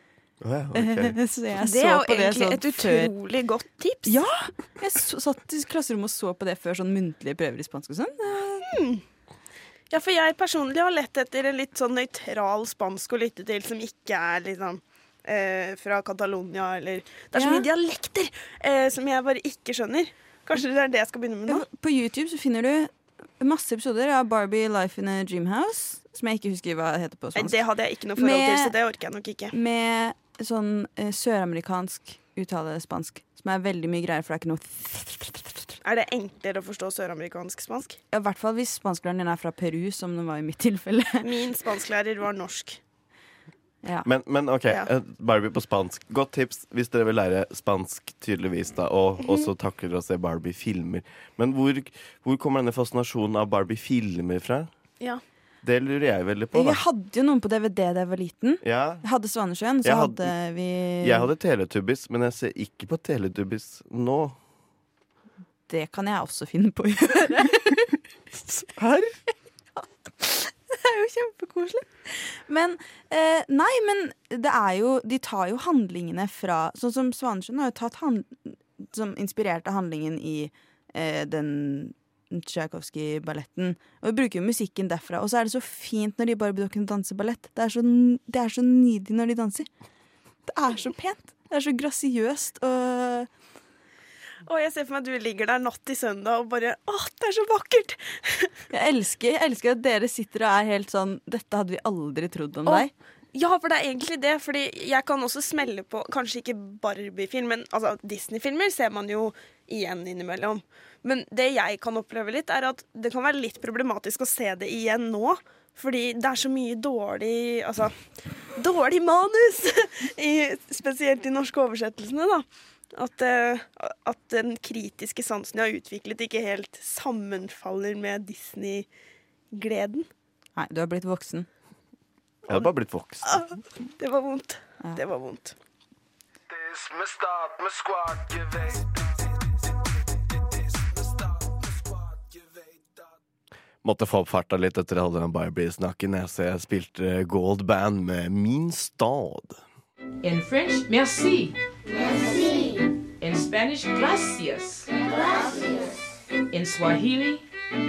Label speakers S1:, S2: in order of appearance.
S1: Å ja, ok.
S2: så jeg
S3: det er jo
S2: på det
S3: egentlig
S2: sånn
S3: et
S2: før
S3: utrolig godt tips.
S2: Ja! Jeg så, satt i klasserommet og så på det før sånn muntlige prøver i spansk og sånn.
S3: Ja, for jeg personlig har lett etter en litt sånn nøytral spansk å lytte til, som ikke er liksom eh, fra Catalonia eller Det er så
S2: Ja.
S3: mye dialekter eh, som jeg bare ikke skjønner. Kanskje det er det jeg skal begynne med nå?
S2: På YouTube så finner du masse episoder av Barbie Life in a Dreamhouse, som jeg ikke husker hva det heter på spansk.
S3: det hadde jeg ikke noe forhold til, så det orker jeg nok ikke.
S2: Med sånn eh, søramerikansk uttale spansk, som er veldig mye greier, for det er ikke noe
S3: Er det enklere å forstå søramerikansk spansk?
S2: Ja, I hvert fall hvis spansklæreren din er fra Peru, som den var i mitt tilfelle.
S3: Min spansklærer var norsk.
S2: Ja.
S1: Men, men ok,
S3: Ja.
S1: eh, Barbie på spansk. Godt tips hvis dere vil lære spansk, tydeligvis, da, og også takler å se Barbie-filmer. Men hvor, hvor kommer denne fascinasjonen av Barbie-filmer fra?
S3: Ja.
S1: Det lurer jeg veldig på. Da.
S2: Jeg hadde jo noen på DVD da jeg var liten.
S1: Ja,
S2: Jeg hadde Svanesjøen, så
S1: Jeg
S2: hadde,
S1: hadde-
S2: vi
S1: jeg hadde Teletubbies, men jeg ser ikke på Teletubbies nå.
S2: Det kan jeg også finne på å gjøre.
S1: Her?
S2: Det er jo kjempekoselig. Men eh, Nei, men det er jo De tar jo handlingene fra Sånn som Svanesjøen har jo tatt hand, Som inspirerte handlingen i eh, den Tsjajkovskij-balletten. Og vi bruker jo musikken derfra. Og så er det så fint når de Barbie-dokkene danser ballett. Det er, så, det er så nydelig når de danser. Det er så pent. Det er så grasiøst og
S3: Og jeg ser for meg at du ligger der natt til søndag og bare Å, det er så vakkert!
S2: jeg elsker, jeg elsker at dere sitter og er helt sånn Dette hadde vi aldri trodd om
S3: Og-
S2: deg.
S3: Ja, for det er egentlig det. Fordi jeg kan også smelle på Kanskje ikke Barbie-film, men altså, Disney-filmer ser man jo igjen innimellom. Men det jeg kan oppleve litt, er at det kan være litt problematisk å se det igjen nå. Fordi det er så mye dårlig Altså dårlig manus! I, spesielt i norske oversettelsene, da. At, eh, at den kritiske sansen jeg har utviklet, ikke helt sammenfaller med Disney-gleden.
S2: Nei, du har blitt voksen.
S1: Jeg har bare blitt voksen.
S3: Ah, det var vondt.
S2: Ja.
S3: Det var vondt.
S1: Måtte få opp farta litt etter all den Barbie-snakken, jeg, spilte Gold Band med Min stad.
S4: In French, merci. Merci. Spanish, gracias. Gracias. In Swahili,